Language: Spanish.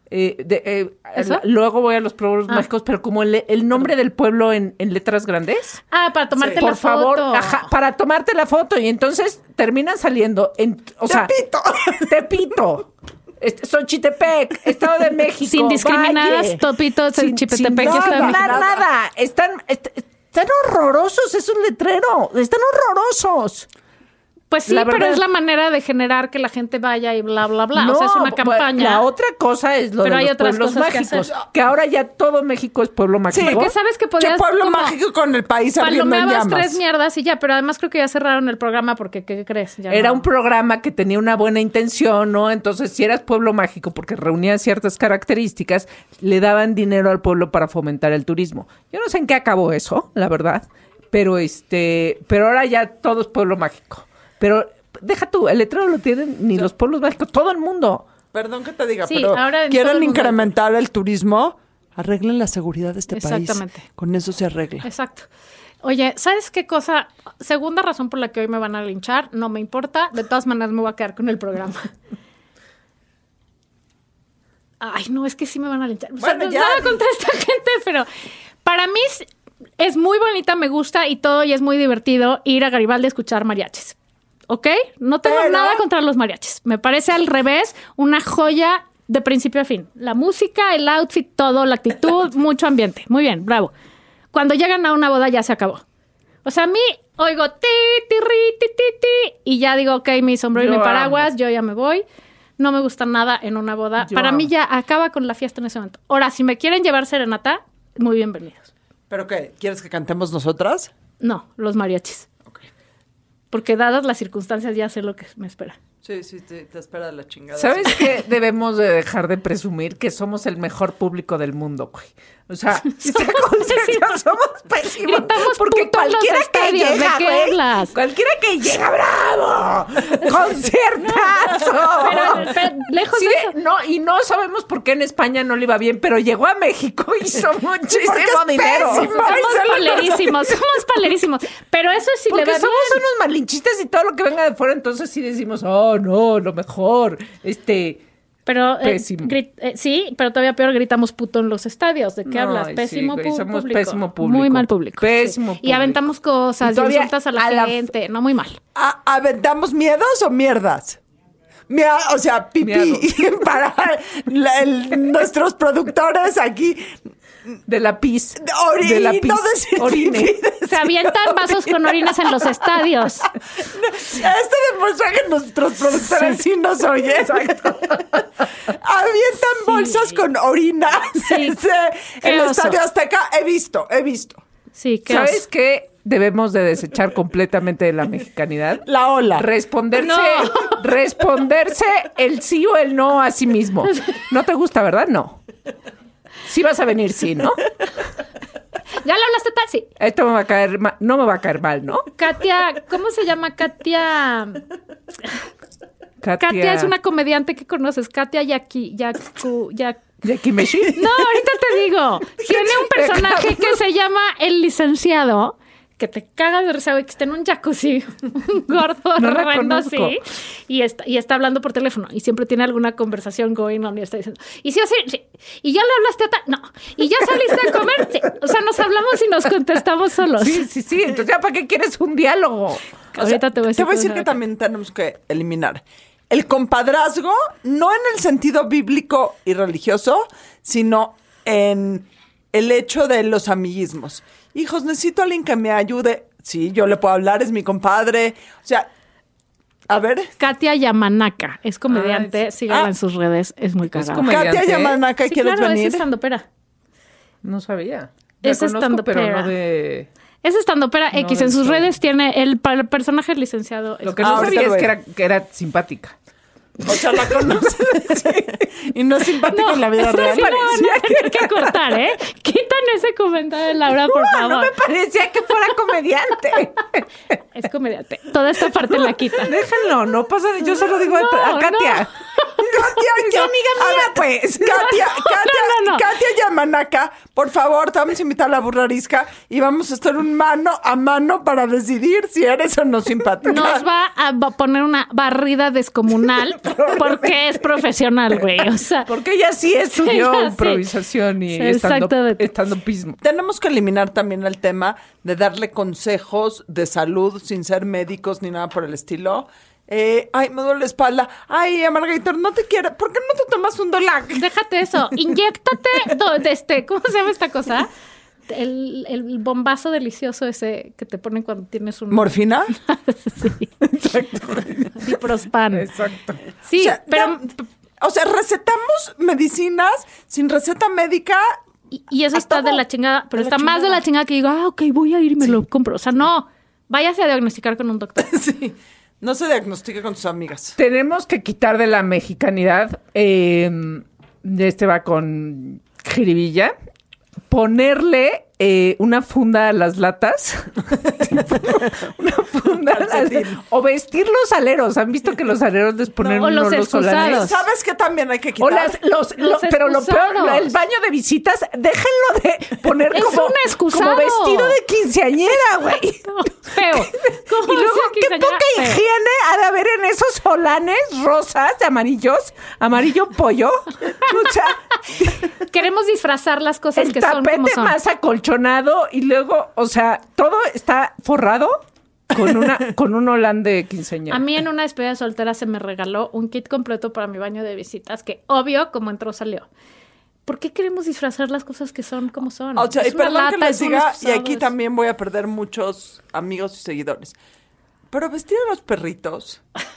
Eh, de, eh, ¿Eso? luego voy a los pueblos Ah. mágicos, pero como el, el nombre del pueblo en, en letras grandes. Ah, para tomarte la Por favor, foto. ajá, para tomarte la foto. Y entonces terminan saliendo en. O sea, Tepito. Tepito. Este, Xochitepec, Estado de México. Sin discriminadas, Valle. Topito, Sin- sin Xochitepec, nada, Estado de México. nada, nada. Están, est- están horrorosos esos letreros. Están horrorosos. Pues sí, La pero verdad- es la manera de generar que la gente vaya y bla, bla, bla. o sea, es una bu- campaña. pues, La otra cosa es lo Pero de hay los otras pueblos cosas que mágicos. hacer. Que, ahora ya todo México es pueblo mágico. Porque sabes que Che podías... pueblo como mágico con el país ardiendo en Palomeabas llamas. tres mierdas y ya, pero además creo que ya cerraron el programa porque, ¿qué crees? Ya Era no. un programa que tenía una buena intención, ¿no? Entonces, si eras pueblo mágico porque reunía ciertas características, le daban dinero al pueblo para fomentar el turismo. Yo no sé en qué acabó eso, la verdad, pero este, pero ahora ya todo es pueblo mágico. Pero deja tú, el letrero lo tienen ni los pueblos mágicos, todo el mundo. Perdón que te diga, Sí, pero ahora en todo quieren el mundo. incrementar el turismo, arreglen la seguridad de este país. Exactamente. Con eso se arregla. Exacto. Oye, ¿sabes qué cosa? Segunda razón por la que hoy me van a linchar, no me importa. De todas maneras me voy a quedar con el programa. Ay, no, es que sí me van a linchar. O sea, Bueno, no ya. nada contra esta gente, pero para mí es, es muy bonita, me gusta y todo, y es muy divertido ir a Garibaldi a escuchar mariachis. ¿Ok? No tengo Pero- nada contra los mariachis. Me parece al revés una joya de principio a fin. La música, el outfit, todo, la actitud, mucho ambiente. Muy bien, bravo. Cuando llegan a una boda ya se acabó. O sea, a mí oigo ti, ti, ri, ti, ti, ti, y ya digo, ok, mi sombrero y Yo mi amo. paraguas, yo ya me voy. No me gusta nada en una boda. Yo Para mí amo. ya acaba con la fiesta en ese momento. Ahora, si me quieren llevar serenata, muy bienvenidos. ¿Pero qué? ¿Quieres que cantemos nosotras? No, los mariachis. Porque dadas las circunstancias ya sé lo que me espera. Sí, sí, te, espera la chingada. ¿Sabes qué? Debemos de dejar de presumir que somos el mejor público del mundo, güey. O sea, esta concesión, somos pésimos. Gritamos porque puto en los cualquiera que estadios, ¿de llega, qué güey, hablas? cualquiera que llega, bravo, conciertazo. Pero, pero, lejos Sí, de eso. No, y no sabemos por qué en España no le iba bien, pero llegó a México y hizo muchísimo es dinero. pésimo. Ay, Somos se lo- palerísimos, somos palerísimos. Pero eso sí le Porque va somos bien. unos malinchistas y todo lo que venga de fuera, entonces sí decimos, oh, no, lo mejor. Este, Pero, eh, Pésimo. grit- eh, sí, pero todavía peor gritamos puto en los estadios. ¿De qué No, hablas? ay, Pésimo sí, güey, pu- somos público. pésimo público. Muy mal público. Pésimo Y público. aventamos cosas, Y y todavía insultas a la a la- gente. No, muy mal. ¿A- ¿Aventamos miedos o mierdas? Mia- o sea, pipí para la- el- nuestros productores aquí. de la PIS. Ori- de la no PIS. decir Orine. pipí. Se avientan vasos con orinas en los estadios. Esto demuestra que nuestros productores sí, nos oyen. Exacto. Avientan bolsas con orina. Sí. Este, Qué el oso. Estadio Azteca he visto, he visto. Sí, qué oso. ¿Sabes qué? Debemos de desechar completamente de la mexicanidad. La ola. Responderse, No. responderse el sí o el no a sí mismo. No te gusta, ¿verdad? No. Sí vas a venir, sí, ¿no? ¿Ya le hablaste tal? Sí. Esto me va a caer ma- no me va a caer mal, ¿no? Katia, ¿cómo se llama Katia? Katia, es una comediante que conoces. Katia Yaki, Yaku, Yak- Jackie Meshi. No, ahorita te digo. Tiene un personaje que se llama El Licenciado, que te cagas de risa, güey, que está en un jacuzzi, un gordo, No la horrendo así, conozco. y está, y está hablando por teléfono, y siempre tiene alguna conversación going on, y está diciendo, y sí, o sí, sí. y ya le hablaste a tal, no, y ya saliste a comer, Sí. o sea, nos hablamos y nos contestamos solos. Sí, sí, sí. Entonces, ¿ya para qué quieres un diálogo? O sea, ahorita te voy a decir, cómo se que llama. también tenemos que eliminar el compadrazgo, no en el sentido bíblico y religioso, sino en el hecho de los amiguismos. Hijos, necesito a alguien que me ayude. Sí, yo le puedo hablar, es mi compadre. O sea, a ver. Katia Yamanaka, es comediante, Ay, síganla Ah. en sus redes, es muy cagada. como- Comediante. Katia Yamanaka, Sí, ¿quieres claro, venir? es estandopera. No sabía. La Es conozco, estandopera. pero no de... Es estandopera No, X, de en sus esto. redes tiene el, pa- el personaje licenciado. Lo que Ah, no ahorita sabía lo es que veo. era, que era simpática. O sea, la conoces. sí. Y no es simpático en la vida esto real. sí lo van a tener que cortar, ¿eh? Quitan ese comentario de Laura, por No, favor. Ah, no me parecía que fuera comediante. Es comediante. Toda esta parte la quitan. Déjenlo, no pasa. Yo solo digo a- No, a Katia. no. Katia, Pues, amiga a mía, pues. Katia, No, Katia, no, no. Katia Yamanaka, por favor, te vamos a invitar a la burrarisca y vamos a estar un mano a mano para decidir si eres o no simpática. Nos va a va- poner una barrida descomunal porque es profesional, güey. O sea, Porque ella sí estudió Sí, ya sé. improvisación y Sí, estando, exactamente. estando pismo. Tenemos que eliminar también el tema de darle consejos de salud sin ser médicos ni nada por el estilo. Eh, ay, me duele la espalda. Ay, Amargator, no te quiero. ¿Por qué no te tomas un Dolac? déjate eso. Inyéctate, do- de este, ¿cómo se llama esta cosa? El, el bombazo delicioso ese que te ponen cuando tienes un... ¿Morfina? sí. Diprospan. Exacto. Sí, O sea, pero... ya- o sea, recetamos medicinas sin receta médica. Y, y eso A está de todo. la chingada, pero De la está más de chingada. la chingada que digo, ah, ok, voy a ir y me lo compro. O sea, no, váyase a diagnosticar con un doctor. Sí. No se diagnostica con sus amigas. Tenemos que quitar de la mexicanidad, eh, este va con jiribilla, ponerle eh, una funda a las latas, una funda a las- o vestir los aleros. ¿Han visto que los aleros les ponen o uno los solares? excusados. ¿Sabes qué también hay que O quitar? las, los, Los lo- pero lo peor, excusados. el baño de visitas, déjenlo de poner Es como, un excusado. como vestido de quinceañera, güey. Feo. Y luego, qué poca higiene ha de haber en esos solanes rosas, amarillos, amarillo pollo. O sea, Queremos disfrazar las cosas el que son como tapete son. más acolchonado y luego, o sea, todo está forrado con una con un holán de quinceañera. A mí en una despedida soltera se me regaló un kit completo para mi baño de visitas, que obvio, como entró, salió. ¿Por qué queremos disfrazar las cosas que son como son? O sea, y Es una perdón que lata, les es un diga, y excusado, aquí es- también voy a perder muchos amigos y seguidores. Pero vestir a los perritos.